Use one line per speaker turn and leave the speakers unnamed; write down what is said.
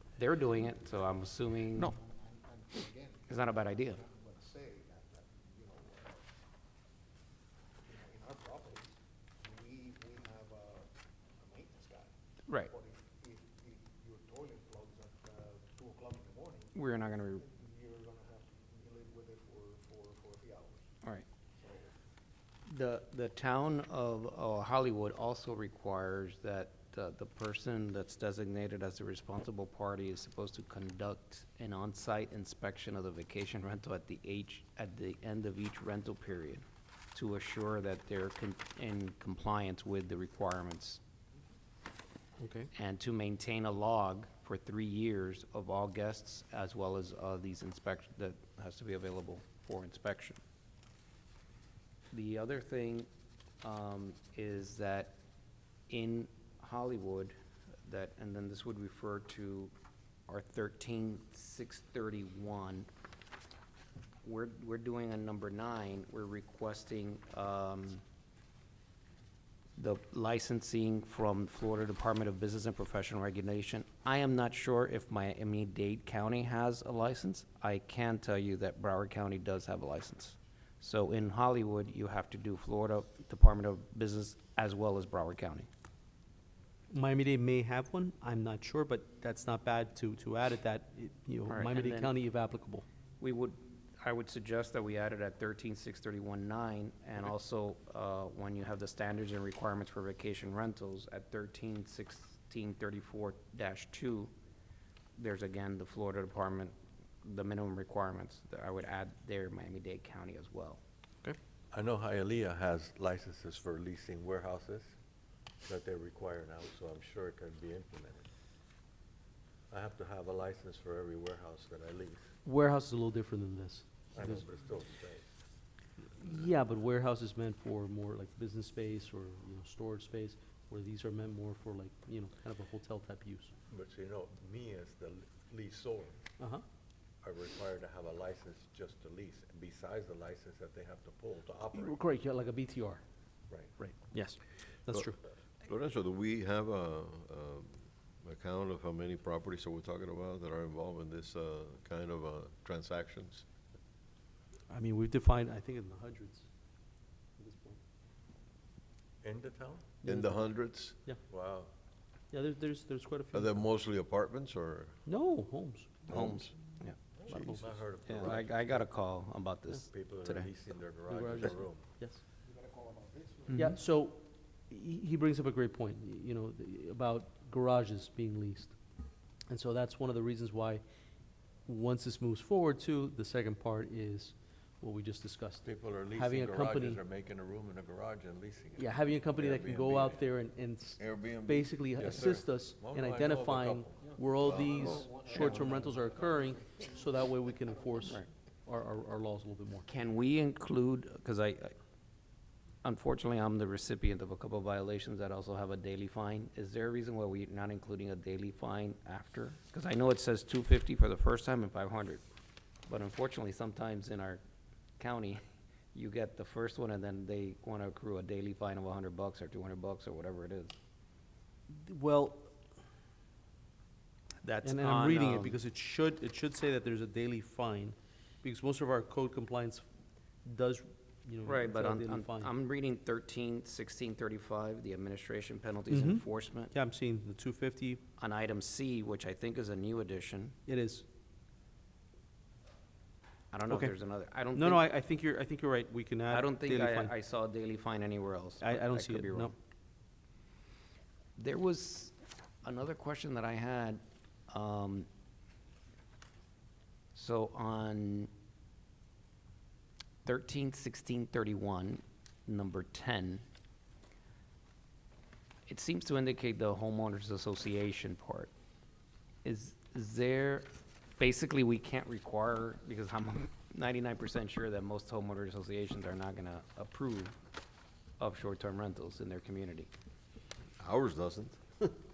they're doing it, so I'm assuming.
No.
It's not a bad idea.
say that, that, you know, uh, you know, in our properties, we, we have a a maintenance guy.
Right.
But if, if, if your toilet plugs at, uh, two o'clock in the morning,
We're not gonna, re-
you're gonna have to live with it for, for, for a few hours.
all right.
So,
The, the town of uh, Hollywood also requires that uh, the person that's designated as the responsible party is supposed to conduct an on-site inspection of the vacation rental at the age, at the end of each rental period to assure that they're con- in compliance with the requirements
Okay.
and to maintain a log for three years of all guests as well as uh, these inspection, that has to be available for inspection. The other thing um, is that in Hollywood, that, and then this would refer to our thirteen six thirty-one, we're, we're doing a number nine, we're requesting um, the licensing from Florida Department of Business and Professional Regulation. I am not sure if Miami-Dade County has a license. I can tell you that Broward County does have a license. So in Hollywood, you have to do Florida Department of Business as well as Broward County.
Miami-Dade may have one, I'm not sure, but that's not bad to, to add it that, it- you
All right,
know,
and
Miami-Dade
then-
County if applicable.
We would, I would suggest that we add it at thirteen six thirty-one nine, and also, uh, when you have the standards and requirements for vacation rentals at thirteen sixteen thirty-four dash two, there's again the Florida Department, the minimum requirements that I would add there, Miami-Dade County as well.
Okay.
I know Hialeah has licenses for leasing warehouses that they require now, so I'm sure it can be implemented. I have to have a license for every warehouse that I lease.
Warehouse is a little different than this.
I know,
This-
but it's still the same.
Yeah, but warehouse is meant for more like business space or, you know, storage space, where these are meant more for like, you know, kind of a hotel type use.
But you know, me as the leaseor
Uh-huh.
are required to have a license just to lease, besides the license that they have to pull to operate.
Correct, yeah, like a BTR,
Right.
right, yes, that's
Well,
true.
Lorenzo, do we have a, a account of how many properties that we're talking about that are involved in this, uh, kind of, uh, transactions?
I mean, we've defined, I think in the hundreds at this point.
In the town?
In the hundreds?
Wow.
Yeah, there's, there's, there's quite a few.
Are they mostly apartments or
No, homes.
homes?
Yeah.
Lot of homes.
I heard of
Yeah,
garage,
I, I got a call about this
people that are
today.
leasing their garage as a
Garages.
room.
Yes.
you gotta call about this.
Yeah,
Mm-hmm.
so he he brings up a great point, y- you know, th- about garages being leased. And so that's one of the reasons why, once this moves forward too, the second part is what we just discussed.
People are
Having
leasing
a company-
garages, are making a room in a garage and leasing it.
Yeah, having a company that can go
Airbnb.
out there and, and s-
Airbnb?
basically
Yes,
assist
sir.
us
Well, I
in
know of a
identifying
couple.
where all these short-term rentals are occurring, so that way we can enforce our, our, our laws a little bit more.
Can we include, because I, I- unfortunately, I'm the recipient of a couple of violations that also have a daily fine. Is there a reason why we're not including a daily fine after? Because I know it says two fifty for the first time and five hundred. But unfortunately, sometimes in our county, you get the first one and then they want to accrue a daily fine of hundred bucks or two hundred bucks or whatever it is.
Well,
That's um,
And and I'm reading it because it should, it should say that there's a daily fine, because most of our code compliance does, you know.
Right, but
entail
I'm,
daily
I'm-
fine.
I'm reading thirteen, sixteen, thirty-five, the administration penalties
Mhm.
enforcement.
Yeah, I'm seeing the two fifty,
On item C, which I think is a new addition,
it is.
I don't know if
Okay.
there's another, I don't
No, no,
think,
I, I think you're, I think you're right, we can add.
I don't think
daily
I,
fine.
I saw a daily fine anywhere else.
I, I
but
don't
that
see
could
it,
be
no.
wrong. There was another question that I had, um, so on thirteen sixteen thirty-one, number ten, it seems to indicate the homeowners association part. Is, is there, basically, we can't require, because I'm ninety-nine percent sure that most homeowner associations are not gonna approve of short-term rentals in their community.
Ours doesn't.